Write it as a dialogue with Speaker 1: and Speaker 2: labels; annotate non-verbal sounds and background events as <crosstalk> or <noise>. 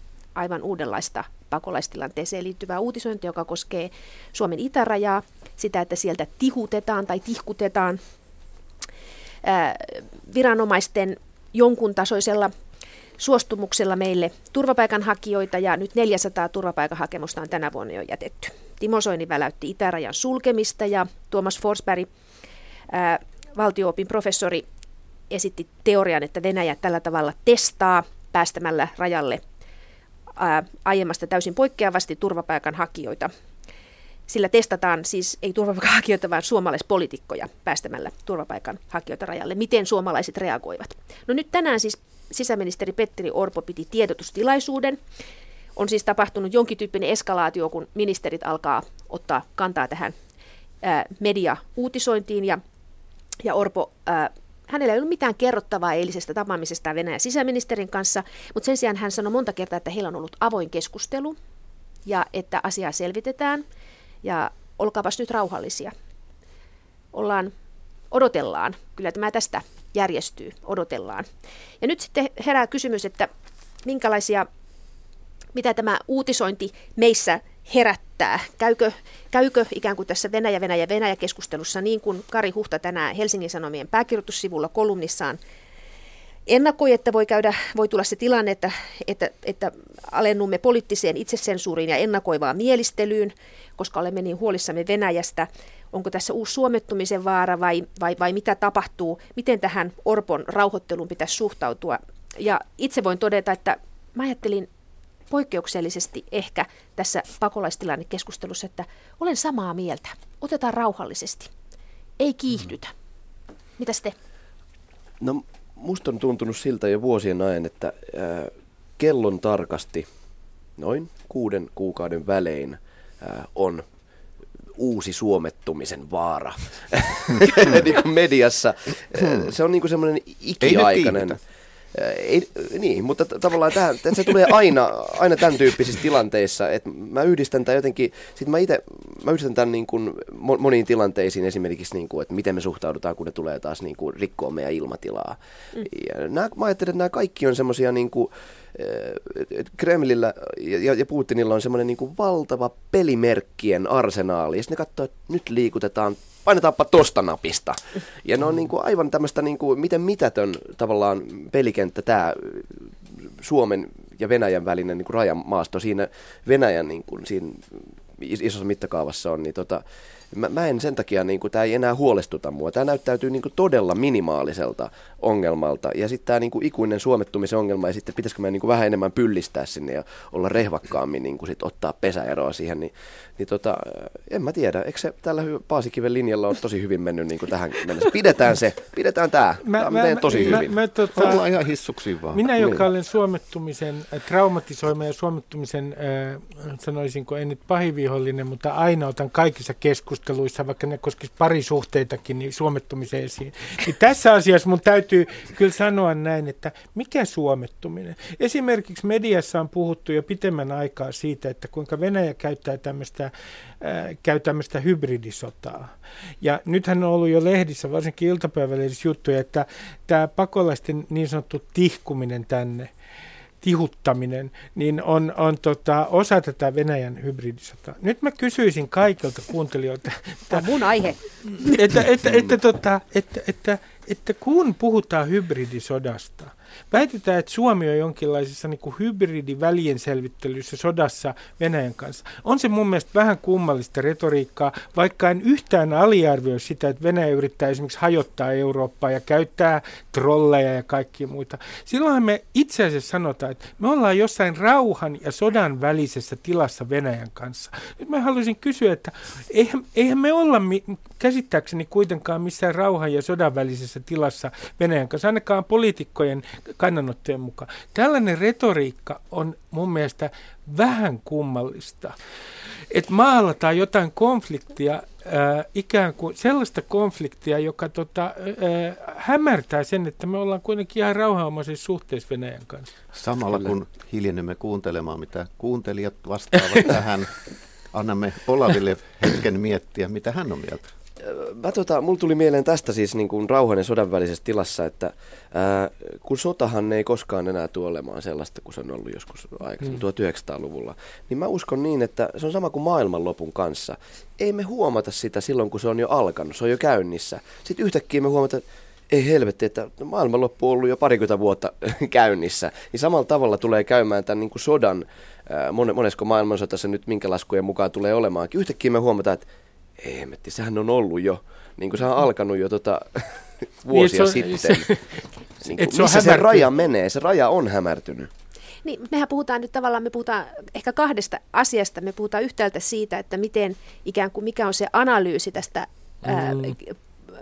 Speaker 1: aivan uudenlaista pakolaistilanteeseen liittyvää uutisointia, joka koskee Suomen itärajaa, sitä, että sieltä tihutetaan tai tihkutetaan viranomaisten jonkun tasoisella suostumuksella meille turvapaikanhakijoita ja nyt 400 turvapaikanhakemusta on tänä vuonna jo jätetty. Timo Soini väläytti itärajan sulkemista ja Tuomas Forsberg ää, valtioopin professori esitti teorian, että Venäjä tällä tavalla testaa päästämällä rajalle ää, aiemmasta täysin poikkeavasti turvapaikanhakijoita. Sillä testataan siis ei turvapaikanhakijoita, vaan suomalaispolitiikkoja päästämällä turvapaikanhakijoita rajalle. Miten suomalaiset reagoivat? No nyt tänään siis sisäministeri Petteri Orpo piti tiedotustilaisuuden. On siis tapahtunut jonkin tyyppinen eskalaatio, kun ministerit alkaa ottaa kantaa tähän media-uutisointiin ja ja Orpo, äh, hänellä ei ollut mitään kerrottavaa eilisestä tapaamisesta Venäjän sisäministerin kanssa, mutta sen sijaan hän sanoi monta kertaa, että heillä on ollut avoin keskustelu ja että asiaa selvitetään ja olkaapas nyt rauhallisia. Ollaan, odotellaan, kyllä tämä tästä järjestyy, odotellaan. Ja nyt sitten herää kysymys, että minkälaisia, mitä tämä uutisointi meissä herättää? Käykö, käykö ikään kuin tässä Venäjä, Venäjä, Venäjä-keskustelussa niin kuin Kari Huhta tänään Helsingin Sanomien pääkirjoitussivulla kolumnissaan ennakoi, että voi, käydä, voi tulla se tilanne, että, että, että alennumme poliittiseen itsesensuuriin ja ennakoivaan mielistelyyn, koska olemme niin huolissamme Venäjästä. Onko tässä uusi suomettumisen vaara vai, vai, vai mitä tapahtuu? Miten tähän Orpon rauhoitteluun pitäisi suhtautua? Ja itse voin todeta, että mä ajattelin poikkeuksellisesti ehkä tässä pakolaistilannekeskustelussa, että olen samaa mieltä. Otetaan rauhallisesti. Ei kiihdytä. Mitäs te?
Speaker 2: No musta on tuntunut siltä jo vuosien ajan, että äh, kellon tarkasti noin kuuden kuukauden välein äh, on uusi suomettumisen vaara <laughs> <laughs> niin kuin mediassa. Hmm. Se on niin kuin semmoinen ikiaikainen... Ei ei, niin, mutta t- tavallaan tähän, se tulee aina, aina tämän tyyppisissä tilanteissa, että mä yhdistän tämän jotenkin, sit mä itse, mä yhdistän tämän niin kuin moniin tilanteisiin esimerkiksi, niin kuin, että miten me suhtaudutaan, kun ne tulee taas niin kuin rikkoa meidän ilmatilaa. Mm. Ja nämä, mä ajattelen, että nämä kaikki on semmoisia niin kuin, että Kremlillä ja, ja Putinilla on semmoinen niin valtava pelimerkkien arsenaali, ja sitten ne katsoo, että nyt liikutetaan painetaanpa tosta napista. Ja ne on niin kuin aivan tämmöistä, niin kuin, miten mitätön tavallaan pelikenttä tämä Suomen ja Venäjän välinen niin kuin rajamaasto siinä Venäjän niin kuin, siinä isossa mittakaavassa on, niin tota, mä, mä en sen takia, niin tämä ei enää huolestuta mua. Tämä näyttäytyy niin kuin, todella minimaaliselta ongelmalta. Ja sitten tämä niin kuin, ikuinen suomettumisen ongelma, ja sitten pitäisikö meidän niin kuin, vähän enemmän pyllistää sinne ja olla rehvakkaammin niin kuin, sit, ottaa pesäeroa siihen, niin, niin tota, en mä tiedä. Eikö se tällä Paasikiven linjalla ole tosi hyvin mennyt niin kuin tähän mennessä? Pidetään se, pidetään tämä. Mä, tämä mä, tosi mä, hyvin. Mä, mä,
Speaker 3: tota, Ollaan ihan hissuksi vaan.
Speaker 4: Minä, joka niin. olen suomettumisen, traumatisoima ja suomettumisen, äh, sanoisinko, en nyt pahivihollinen, mutta aina otan kaikissa keskusteluissa keskusteluissa, vaikka ne koskisi parisuhteitakin, niin suomettumiseen esiin. Niin tässä asiassa mun täytyy kyllä sanoa näin, että mikä suomettuminen? Esimerkiksi mediassa on puhuttu jo pitemmän aikaa siitä, että kuinka Venäjä käyttää tämmöistä, äh, käy tämmöistä hybridisotaa. Ja nythän on ollut jo lehdissä, varsinkin iltapäivälehdissä juttuja, että tämä pakolaisten niin sanottu tihkuminen tänne, tihuttaminen, niin on, on tota, osa tätä Venäjän hybridisotaa. Nyt mä kysyisin kaikilta kuuntelijoilta.
Speaker 1: Tämä on mun aihe.
Speaker 4: Että, että, että, että, tota, että, että, että kun puhutaan hybridisodasta, Väitetään, että Suomi on jonkinlaisessa niin kuin hybridivälien selvittelyssä sodassa Venäjän kanssa. On se mun mielestä vähän kummallista retoriikkaa, vaikka en yhtään aliarvioi sitä, että Venäjä yrittää esimerkiksi hajottaa Eurooppaa ja käyttää trolleja ja kaikki muita. Silloin me itse asiassa sanotaan, että me ollaan jossain rauhan ja sodan välisessä tilassa Venäjän kanssa. Nyt mä haluaisin kysyä, että eihän, eihän me olla mi- käsittääkseni kuitenkaan missään rauhan ja sodan välisessä tilassa Venäjän kanssa, ainakaan poliitikkojen kannanottojen mukaan. Tällainen retoriikka on mun mielestä vähän kummallista. Että maalataan jotain konfliktia, äh, ikään kuin sellaista konfliktia, joka tota, äh, hämärtää sen, että me ollaan kuitenkin ihan rauhaamaisissa suhteessa Venäjän kanssa.
Speaker 3: Samalla kun hiljenemme kuuntelemaan, mitä kuuntelijat vastaavat tähän, <laughs> annamme Olaville hetken miettiä, mitä hän on mieltä
Speaker 2: mä tota, mulla tuli mieleen tästä siis niin kuin rauhan ja sodan välisessä tilassa, että ää, kun sotahan ei koskaan enää tule olemaan sellaista kuin se on ollut joskus aikaisemmin hmm. 1900-luvulla, niin mä uskon niin, että se on sama kuin maailmanlopun kanssa. Ei me huomata sitä silloin, kun se on jo alkanut, se on jo käynnissä. Sitten yhtäkkiä me huomata, että ei helvetti, että maailmanloppu on ollut jo parikymmentä vuotta <laughs> käynnissä. Niin samalla tavalla tulee käymään tämän niin kuin sodan, ää, monesko maailmansotassa nyt minkä laskujen mukaan tulee olemaankin. Yhtäkkiä me huomataan, että Eemetti, sehän on ollut jo, niin kuin se on alkanut jo tota, <laughs> vuosia <laughs> niin, sitten. Se, niin kuin, se missä se raja menee? Se raja on hämärtynyt.
Speaker 1: Niin, mehän puhutaan nyt tavallaan, me puhutaan ehkä kahdesta asiasta. Me puhutaan yhtäältä siitä, että miten ikään kuin mikä on se analyysi tästä mm. ää,